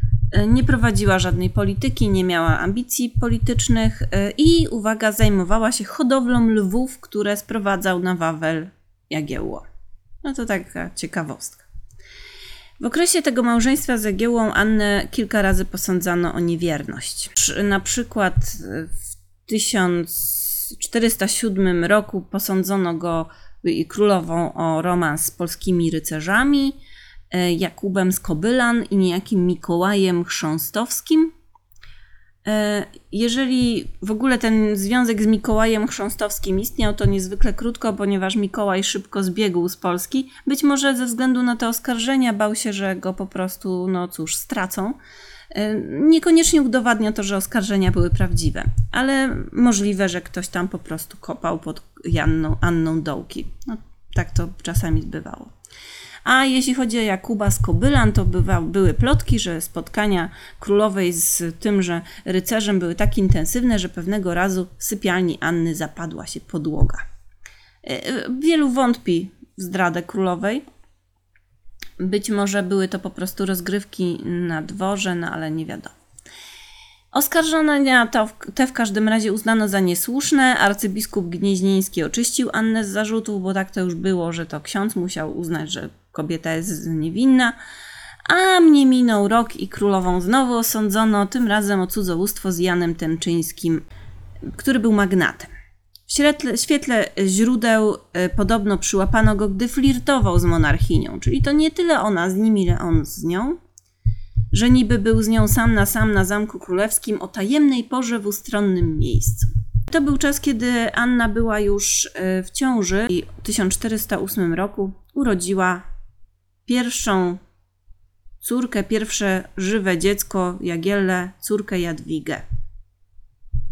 E, nie prowadziła żadnej polityki, nie miała ambicji politycznych e, i, uwaga, zajmowała się hodowlą lwów, które sprowadzał na Wawel Jagiełło. No to taka ciekawostka. W okresie tego małżeństwa z Jagiełłą Annę kilka razy posądzano o niewierność. Na przykład w 1407 roku posądzono go i królową o romans z polskimi rycerzami, e, Jakubem z i niejakim Mikołajem Chrząstowskim. E, jeżeli w ogóle ten związek z Mikołajem Chrząstowskim istniał, to niezwykle krótko, ponieważ Mikołaj szybko zbiegł z Polski. Być może ze względu na te oskarżenia bał się, że go po prostu, no cóż, stracą. E, niekoniecznie udowadnia to, że oskarżenia były prawdziwe, ale możliwe, że ktoś tam po prostu kopał pod Janną, Anną Dołki. No, tak to czasami bywało. A jeśli chodzi o Jakuba z Kobylan, to bywa, były plotki, że spotkania królowej z tymże rycerzem były tak intensywne, że pewnego razu w sypialni Anny zapadła się podłoga. E, wielu wątpi w zdradę królowej. Być może były to po prostu rozgrywki na dworze, no ale nie wiadomo. Oskarżenia te w każdym razie uznano za niesłuszne. Arcybiskup Gnieźnieński oczyścił Annę z zarzutów, bo tak to już było, że to ksiądz musiał uznać, że kobieta jest niewinna. A mnie minął rok i królową znowu osądzono, tym razem o cudzołóstwo z Janem Temczyńskim, który był magnatem. W świetle, świetle źródeł y, podobno przyłapano go, gdy flirtował z monarchinią, czyli to nie tyle ona z nim, ile on z nią, że niby był z nią sam na sam na Zamku Królewskim o tajemnej porze w ustronnym miejscu. To był czas, kiedy Anna była już y, w ciąży i w 1408 roku urodziła pierwszą córkę, pierwsze żywe dziecko Jagielle, córkę Jadwigę.